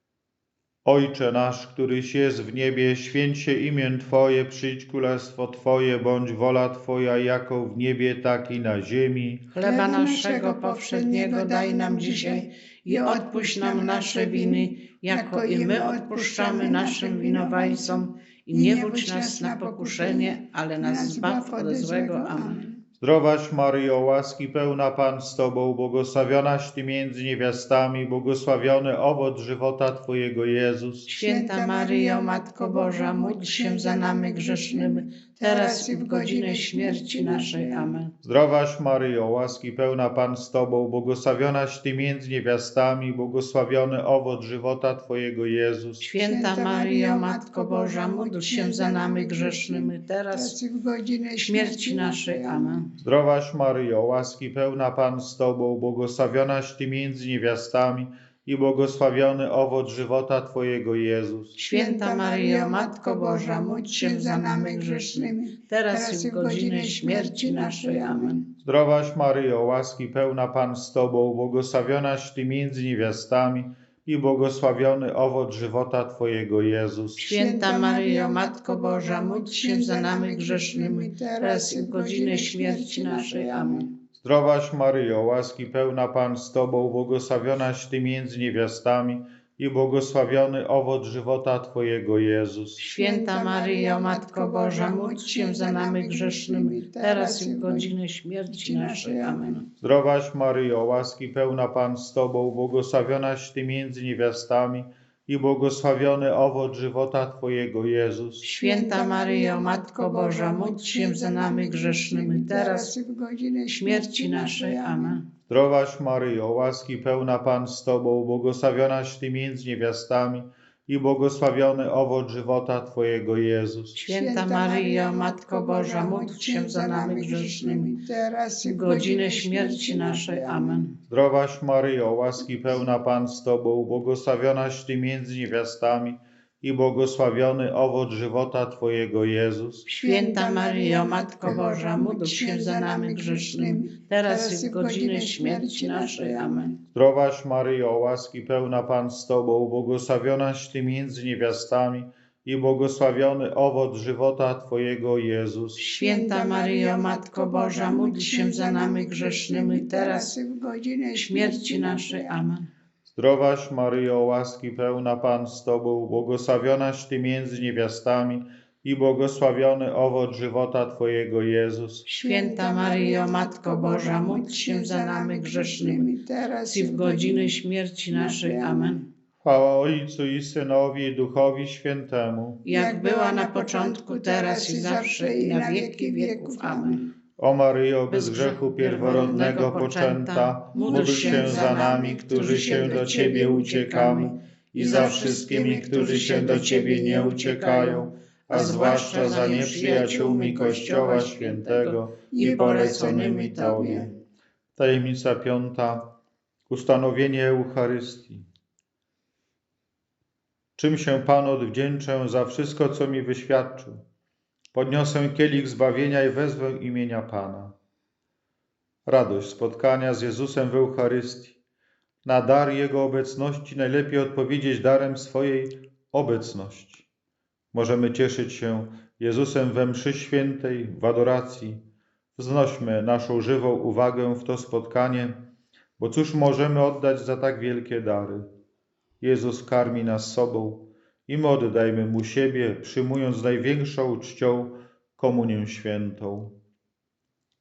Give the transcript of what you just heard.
Ojcze nasz, któryś jest w niebie, święć się imię Twoje, przyjdź królestwo Twoje, bądź wola Twoja jako w niebie, tak i na ziemi. Chleba naszego powszedniego daj nam dzisiaj i odpuść nam nasze winy, jako i my odpuszczamy naszym winowajcom. I nie wódź nas na pokuszenie, ale nas zbaw od złego. Amen. Zdrowaś Maryjo, łaski pełna Pan z Tobą, błogosławionaś Ty między niewiastami, błogosławiony owoc żywota Twojego Jezus. Święta Maryjo, Matko Boża, módl się za nami grzesznymi, teraz i w godzinę śmierci naszej. Amen. Zdrowaś Maryjo, łaski pełna Pan z Tobą, błogosławionaś Ty między niewiastami, błogosławiony owoc żywota Twojego Jezus. Święta Maryjo, Matko Boża, módl się za nami grzesznymi, teraz i w godzinę śmierci naszej. Amen. Zdrowaś Maryjo, łaski pełna Pan z Tobą, błogosławionaś Ty między niewiastami i błogosławiony owoc żywota Twojego Jezus. Święta Maryjo, Matko Boża, módl się za nami grzesznymi, teraz i w godzinę śmierci naszej. Amen. Zdrowaś Maryjo, łaski pełna Pan z Tobą, błogosławionaś Ty między niewiastami i błogosławiony owoc żywota Twojego Jezus. Święta Maryjo, Matko Boża, módl się za nami grzesznymi, teraz i w godzinę śmierci naszej. Amen. Zdrowaś Maryjo, łaski pełna Pan z Tobą, błogosławionaś Ty między niewiastami i błogosławiony owoc żywota Twojego Jezus. Święta Maryjo, Matko Boża, módl się za nami grzesznymi, teraz i w godzinę śmierci naszej. Amen. Zdrowaś Maryjo, łaski pełna Pan z Tobą, błogosławionaś Ty między niewiastami i błogosławiony owoc żywota Twojego Jezus. Święta Maryjo, Matko Boża, módl się za nami grzesznymi, teraz i w godzinę śmierci naszej. Amen. Zdrowaś Maryjo, łaski pełna Pan z Tobą, błogosławionaś Ty między niewiastami i błogosławiony owoc żywota Twojego Jezus. Święta Maryjo, Matko Boża, módl się za nami grzesznymi, teraz i w godzinę śmierci naszej. Amen. Zdrowaś Maryjo, łaski pełna Pan z Tobą, błogosławionaś Ty między niewiastami i błogosławiony owoc żywota Twojego Jezus. Święta Maryjo, Matko Boża, módl się za nami grzesznymi, teraz i w godzinę śmierci naszej. Amen. Zdrowaś Maryjo, łaski pełna Pan z Tobą, błogosławionaś Ty między niewiastami i błogosławiony owoc żywota Twojego Jezus. Święta Maryjo, Matko Boża, módl się za nami grzesznymi, teraz i w godzinę śmierci naszej. Amen. Zdrowaś Maryjo, łaski pełna Pan z Tobą, błogosławionaś Ty między niewiastami i błogosławiony owoc żywota Twojego Jezus. Święta Maryjo, Matko Boża, módl się za nami grzesznymi, teraz i w godzinę śmierci naszej. Amen. Chwała Ojcu i Synowi i Duchowi Świętemu. Jak była na początku, teraz i zawsze, i na wieki wieków. Amen. O Maryjo, bez grzechu pierworodnego poczęta, módl się za nami, którzy się do Ciebie uciekamy i za wszystkimi, którzy się do Ciebie nie uciekają, a zwłaszcza za nieprzyjaciółmi Kościoła Świętego i poleconymi Tobie. Tajemnica piąta. Ustanowienie Eucharystii. Czym się Pan odwdzięczę za wszystko, co mi wyświadczył? Podniosę kielich zbawienia i wezwę imienia Pana. Radość spotkania z Jezusem w Eucharystii. Na dar Jego obecności najlepiej odpowiedzieć darem swojej obecności. Możemy cieszyć się Jezusem we mszy świętej, w adoracji. Wznośmy naszą żywą uwagę w to spotkanie, bo cóż możemy oddać za tak wielkie dary? Jezus karmi nas sobą i my oddajmy Mu siebie, przyjmując z największą czcią komunię świętą.